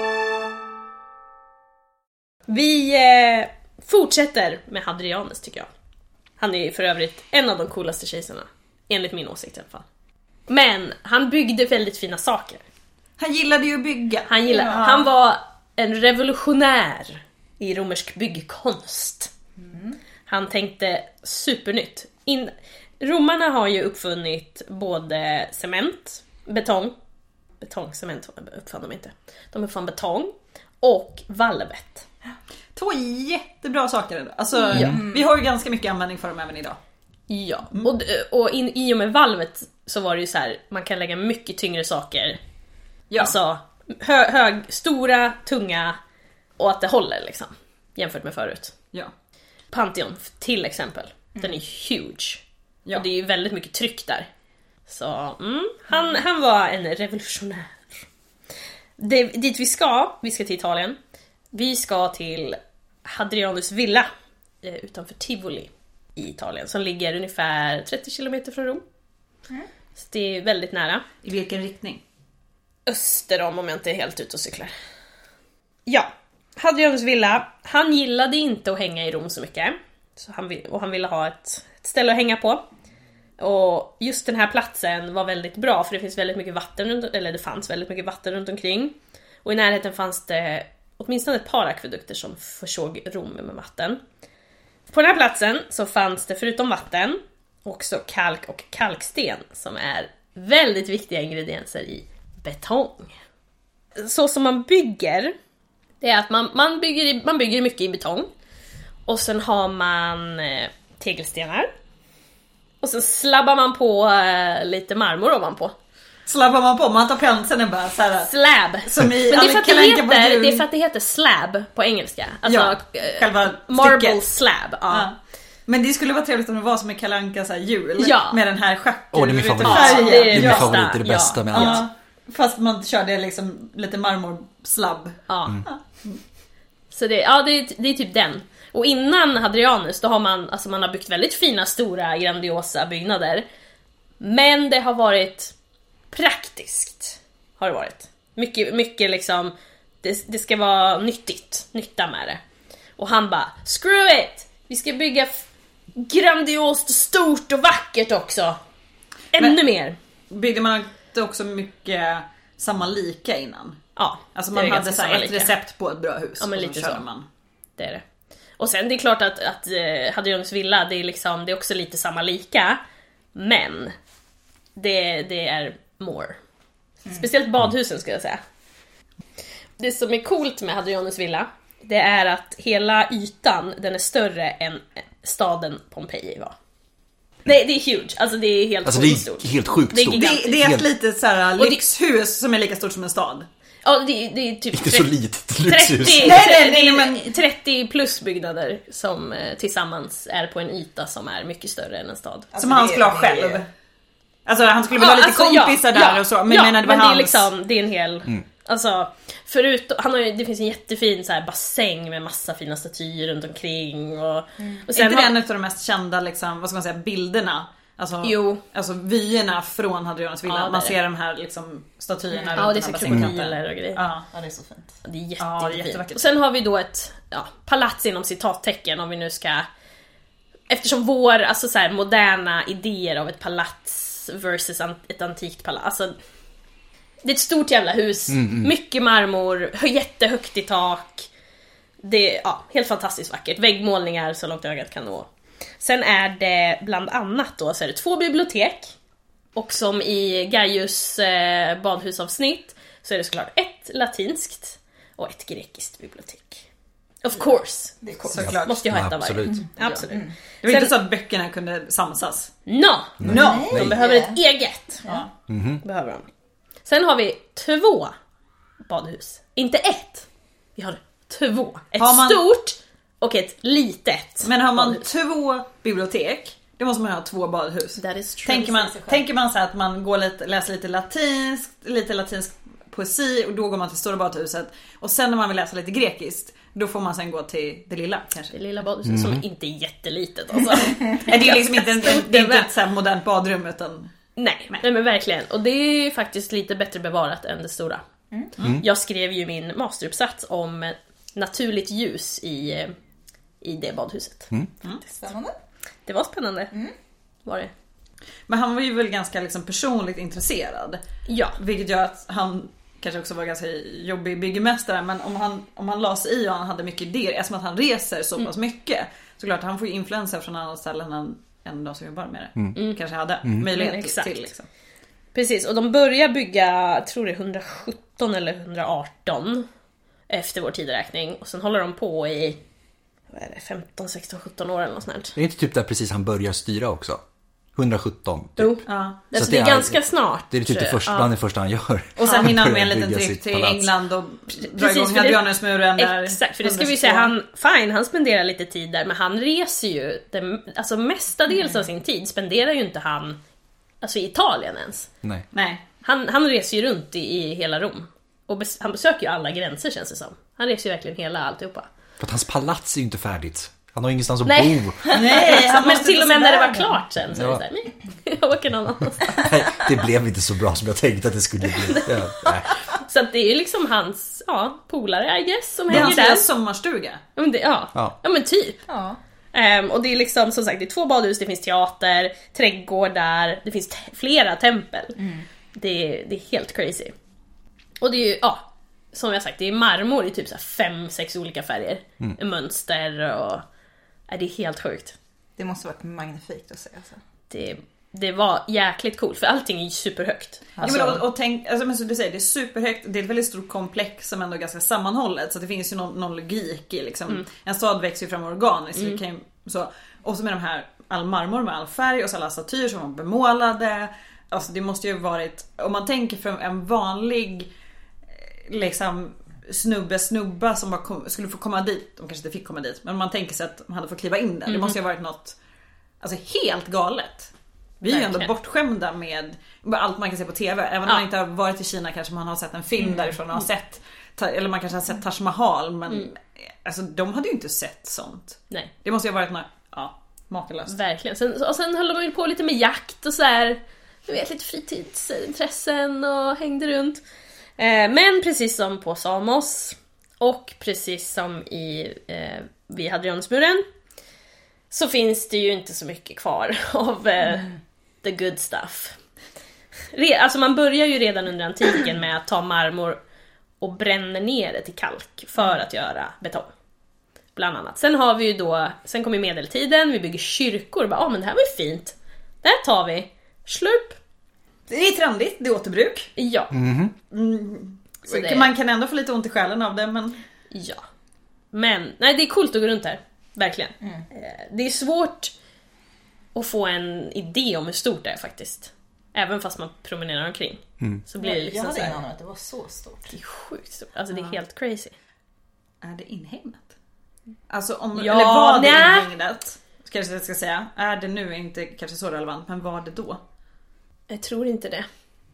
Vi eh, fortsätter med Hadrianus tycker jag. Han är för övrigt en av de coolaste kejsarna. Enligt min åsikt i alla fall. Men han byggde väldigt fina saker. Han gillade ju att bygga. Han, gillade, han var en revolutionär i romersk byggkonst. Han tänkte supernytt. In, romarna har ju uppfunnit både cement, betong, betong, cement uppfann de inte. De uppfann betong och valvet. Två jättebra saker. Alltså, vi har ju ganska mycket användning för dem även idag. Ja, och, och in, i och med valvet så var det ju så här, man kan lägga mycket tyngre saker. Ja. Alltså, hö, hög, stora, tunga och att det håller liksom. Jämfört med förut. ja. Pantheon till exempel, den är huge. Ja. Och det är ju väldigt mycket tryck där. Så, mm, han, han var en revolutionär. Det, dit vi ska, vi ska till Italien. Vi ska till Hadrianus villa eh, utanför Tivoli i Italien som ligger ungefär 30 km från Rom. Så det är väldigt nära. I vilken riktning? Öster om, om jag inte är helt ute och cyklar. Ja, Hadrianus villa. Han gillade inte att hänga i Rom så mycket. Så han, vill- och han ville ha ett, ett ställe att hänga på. Och just den här platsen var väldigt bra för det finns väldigt mycket vatten runt, eller det fanns väldigt mycket vatten runt omkring. Och i närheten fanns det åtminstone ett par akvedukter som försåg Rom med vatten. På den här platsen så fanns det förutom vatten också kalk och kalksten som är väldigt viktiga ingredienser i betong. Så som man bygger, det är att man, man, bygger, i, man bygger mycket i betong. Och sen har man eh, tegelstenar. Och sen slabbar man på eh, lite marmor ovanpå. Slabbar man på, man tar penseln och bara såhär. Slab! Som i Men det är, för att det, heter, det är för att det heter slab på engelska. Alltså, Ja, eh, själva marble stycket. slab. Ja. Ja. Men det skulle vara trevligt om det var som i Kalle Anka så här jul. Ja. Med den här schacken. Åh, det är min favorit. Ja, det är Det är min bästa. favorit, det är det Ja. bästa med allt. Ja. Fast man körde liksom lite marmorslabb. Ja. Så det, ja, det, är, det är typ den. Och innan Hadrianus, då har man, alltså man har byggt väldigt fina, stora, grandiosa byggnader. Men det har varit praktiskt. Har det varit. Mycket, mycket liksom, det, det ska vara nyttigt, nytta med det. Och han bara, screw it! Vi ska bygga grandiost, stort och vackert också. Ännu Men- mer. Byggde man inte också mycket samma lika innan? Ja, Alltså man hade så ett recept på ett bra hus. Ja, men och lite så. Man. Det är det. Och sen det är klart att, att eh, Hadrianus villa, det är liksom, det är också lite samma lika. Men det, det är more. Speciellt badhusen skulle jag säga. Det som är coolt med Hadrianus villa, det är att hela ytan, den är större än staden Pompeji var. Nej, det är huge. Alltså det är helt Alltså det stort. är helt sjukt Det är stort. Det, det är ett Helt- litet så här det- lyxhus som är lika stort som en stad. Ja, det, det är typ Inte så 30 litet 30, lyxhus. Nej, nej, nej, det är men- 30 plus byggnader som eh, tillsammans är på en yta som är mycket större än en stad. som han skulle ha det är- själv. Alltså han skulle vilja ha lite alltså, ja, kompisar där ja, och så. Men ja, menar det var men det är hans. liksom, det är en hel... Alltså, förut, han har ju, det finns en jättefin så här, bassäng med massa fina statyer runt omkring och... och Är sen inte har, det en av de mest kända liksom, vad ska man säga, bilderna? Alltså, Jo. alltså vyerna från Hadrianus villa. Ja, Man är ser de här liksom, statyerna Ja, och det är den så här bassängen. krokodiler och grejer. Ja. Ja, det är så fint. Det är, jätte, Ja, det är jättefint. jättevackert. Och sen har vi då ett ja, palats inom citattecken om vi nu ska... Eftersom vår, alltså så här, moderna idéer av ett palats versus ett antikt palats. Alltså, det är ett stort jävla hus, mycket marmor, hö- jättehögt i tak. Det är ja, helt fantastiskt vackert. Väggmålningar så långt ögat kan nå. Sen är det bland annat då så är det två bibliotek. Och som i Gaius eh, badhusavsnitt så är det såklart ett latinskt och ett grekiskt bibliotek. Of course! Det. Såklart. Måste ju ha ett av varje. Absolut. Absolut. Det var Sen- inte så att böckerna kunde samsas. No! No. De behöver ett eget. Ja. Behöver de. Sen har vi två badhus. Inte ett. Vi har två. Ett Har man- stort och ett litet Men har man badhus. två bibliotek, då måste man ha två badhus. That is true. Tänker man, tänker man så här att man går lite, läser lite latinskt, lite latinsk poesi och då går man till stora badhuset. Och sen när man vill läsa lite grekiskt, då får man sen gå till det lilla kanske. Det lilla badhuset som inte är jättelitet alltså. Nej, det är liksom inte, en, det är inte ett så här modernt badrum utan... Nej, nej men verkligen. Och det är ju faktiskt lite bättre bevarat än det stora. Jag skrev ju min masteruppsats om naturligt ljus i, i det badhuset. Spännande. Det var spännande. Var det? Men han var ju väl ganska liksom personligt intresserad. Ja. Vilket gör att han kanske också var ganska jobbig byggmästare. Men om han, om han la sig i och han hade mycket idéer, eftersom att han reser så pass mycket. Så klart han får ju influenser från andra ställen än, än de som jobbar med det. Kanske hade möjlighet Mm, till. exakt. till liksom. Precis, och de börjar bygga, tror det är 117 eller 118 efter vår tideräkning. Och sen håller de på i vad är det, 15, 16, 17 år eller något sånt. här. Det är inte typ där precis han börjar styra också? 117. Typ. Jo. Ja. Alltså, Så det är det är- ganska snart. Det är typ det första, Ja. bland det första han gör. Och sen hinner han med en liten sitt till. England och dra igång Hadrianusmuren där. Exakt, för det ska vi 122. säga, han, fine, han spenderar lite tid där, men han reser ju, den, alltså mestadels av sin tid spenderar ju inte han alltså i Italien ens. Nej. Nej. Han, han reser ju runt i, i hela Rom. Och bes, han besöker ju alla gränser känns det som. Han reser ju verkligen hela alltihopa. För att hans palats är ju inte färdigt. Han har ingenstans att Nej. bo. Nej, han Men till och med se när det var klart sen så är det Ja. såhär, nej, jag åker någon annanstans. Nej, det blev inte så bra som jag tänkte att det skulle bli. Ja. Så att det är ju liksom hans, ja, polare I guess som Det är hänger hans där. lilla sommarstuga. Ja men, det, ja. Ja. ja men typ. Ja. Ehm, och det är liksom som sagt, det är två badhus, det finns teater, trädgårdar, det finns te- flera tempel. Det, är, det är helt crazy. Och det är ju, ja, som jag sagt, det är marmor i typ så här fem, sex olika färger. Mönster och... Ja, det är helt sjukt. Det måste varit magnifikt att se. Alltså. Det, det var jäkligt coolt, för allting är ju superhögt. Alltså, ja, men och, och tänk, alltså, men som du säger, det är superhögt, det är ett väldigt stort komplex som ändå är ganska sammanhållet. Så det finns ju någon, någon logik i liksom. En stad växer ju fram organiskt. så det Kan så, och så med de här, all marmor med all färg och så alla statyer som var bemålade. Alltså det måste ju varit, om man tänker för en vanlig eh, liksom snubbe, snubba som kom, skulle få komma dit. De kanske inte fick komma dit. Men man tänker sig att de hade fått kliva in där. Det måste ju ha varit något alltså helt galet. Vi är ju ändå bortskämda med allt man kan se på TV. Även om Ja. man inte har varit i Kina kanske man har sett en film därifrån och har sett ta- eller man kanske har sett Taj Mahal men alltså de hade ju inte sett sånt. Nej, Det måste ju ha varit något, ja, makalöst. verkligen. Sen, och sen höll de ju på lite med jakt och så här. Du vet, lite fritidsintressen och hängde runt. Eh, men precis som på Samos och precis som i eh, vid Hadrianusmuren så finns det ju inte så mycket kvar av eh, the good stuff. Re, alltså man börjar ju redan under antiken med att ta marmor och bränner ner det till kalk för att göra betong. Bland annat. Sen har vi ju då, sen kommer medeltiden, vi bygger kyrkor. Ja ah, men det här var ju fint. Det här tar vi. Slurp. Det är trendigt, det är återbruk. Ja. Så det- Man kan ändå få lite ont i själen av det men Ja. Men, nej det är coolt att gå runt här. Verkligen. Eh, Det är svårt att få en idé om hur stort det är faktiskt. Även fast man promenerar omkring. Så blir det jag liksom hade så ingen aning om att det var så stort. Det är sjukt stort. Alltså det är helt crazy. är det inhägnat? Alltså om, Ja, eller var det nej. inhägnat? Kanske jag ska säga. Är det nu inte kanske så relevant men var det då? Jag tror inte det.